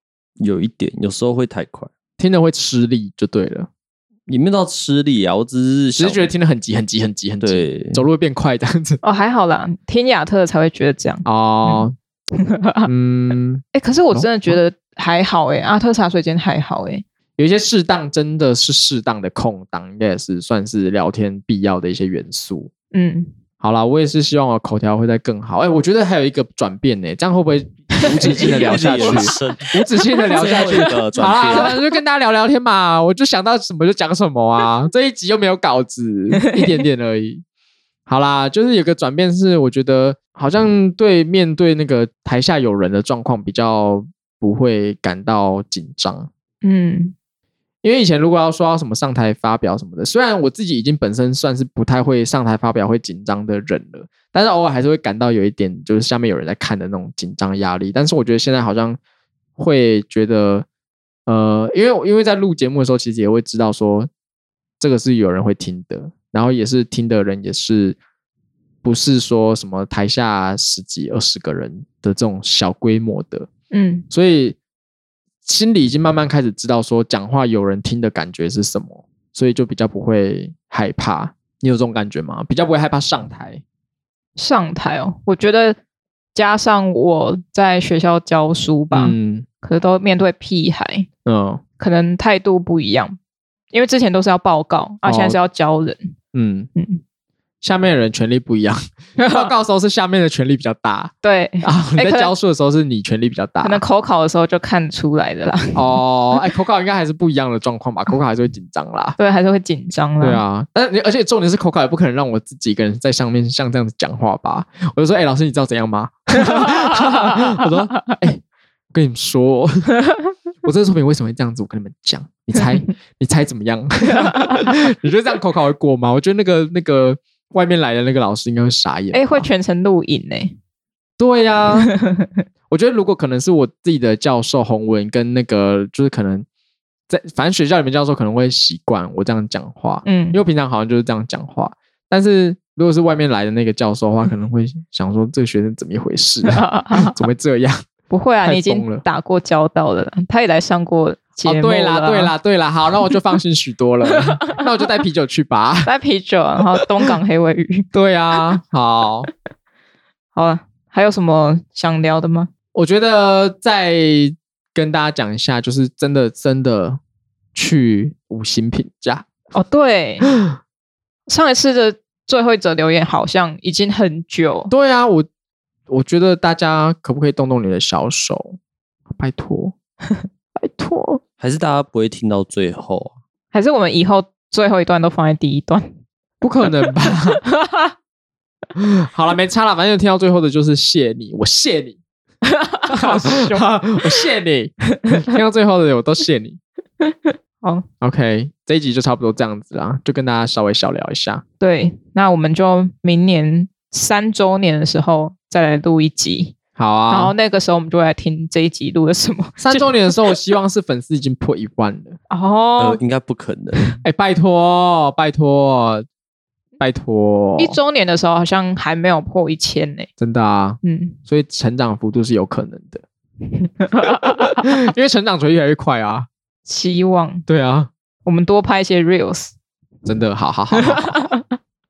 有一点，有时候会太快，听着会吃力就对了，也没有到吃力啊，我只是只想是觉得听得很急很急很急很急，对，走路会变快这样子。哦还好啦，听亚特才会觉得这样。哦， 嗯，哎、可是我哦真的觉得还好哎、阿特茶水间还好哎、有一些适当真的是适当的空档，应该也是算是聊天必要的一些元素。嗯，好啦，我也是希望我口条会再更好。哎、我觉得还有一个转变呢、这样会不会无止境的聊下去？一直延伸无止境的聊 下去最后一个。转好啊啦，变就跟大家聊聊天嘛，我就想到什么就讲什么啊。这一集又没有稿子，一点点而已。好啦，就是有个转变是，我觉得好像对面对那个台下有人的状况比较不会感到紧张。嗯因为以前如果要说要什么上台发表什么的，虽然我自己已经本身算是不太会上台发表会紧张的人了，但是偶尔还是会感到有一点就是下面有人在看的那种紧张压力。但是我觉得现在好像会觉得，呃，因为因为在录节目的时候，其实也会知道说这个是有人会听的，然后也是听的人也是不是说什么台下十几二十个人的这种小规模的，嗯所以心里已经慢慢开始知道说讲话有人听的感觉是什么，所以就比较不会害怕。你有这种感觉吗？比较不会害怕上台。上台哦，我觉得加上我在学校教书吧，嗯可是都面对屁孩，嗯，可能态度不一样，因为之前都是要报告啊，哦现在是要教人，嗯，嗯，下面的人权力不 一样，报告的时候是下面的权力比较大对， 啊，你哎在可能教书的时候是你权力比较大可，能口考的时候就看出来的啦。哦，哎，口考应该还是不一样的状况吧，口考还是会紧张啦。对，还是会紧张啦。对，啊，但你而且重点是口考也不可能让我自己一个人在上面像这样子讲话吧？我就说，哎、老师，你知道怎样吗？ 我说，哎、我跟你们说，我这个作品为什么会这样子？我跟你们讲，你猜，你猜怎么样？ 你觉得这样口考会过吗？我觉得那个那个外面来的那个老师应该会傻眼吧。哎、会全程录影呢、对呀、我觉得如果可能是我自己的教授洪文跟那个就是可能在反正学校里面教授可能会习惯我这样讲话，嗯因为，我平常好像就是这样讲话，但是如果是外面来的那个教授的话，可能会想说这个学生怎么一回事、 啊，怎么会这样？不会啊， 太你已疯了经打过交道了啦，他也来上过节哦，目、啊对啦，对，啦，对啦，好，那我就放心许多了， 那我就带啤酒去吧。 带啤酒啊，然后东港黑尾鱼。对啊，好，好了，还有什么想聊的吗？我觉得再跟大家讲一下，就是真的真的去五星评价。哦， 对，上一次的最后一则留言好像已经很久，对啊，我我觉得大家可不可以动动你的小手，拜托，拜托。还是大家不会听到最后啊？还是我们以后最后一段都放在第一段？不可能 吧？好了，没差了，反正听到最后的就是谢你，我谢你，好 凶我谢你，听到最后的我都谢你。好， OK，这一集就差不多这样子啦，就跟大家稍微小聊一下。 对，那我们就明年三周年的时候再来录一集，好啊，然后那个时候我们就来听这一集录了什么。三周年的时候，我希望是粉丝已经破一万了。 哦呃，，应该不可能。哎、拜托，拜托，拜托， 一周年的时候好像还没有破一千呢。真的啊，嗯，所以成长幅度是有可能 的，因为成长会越来越快啊。希望对啊，我们多拍一些 reels。真的，好好好好好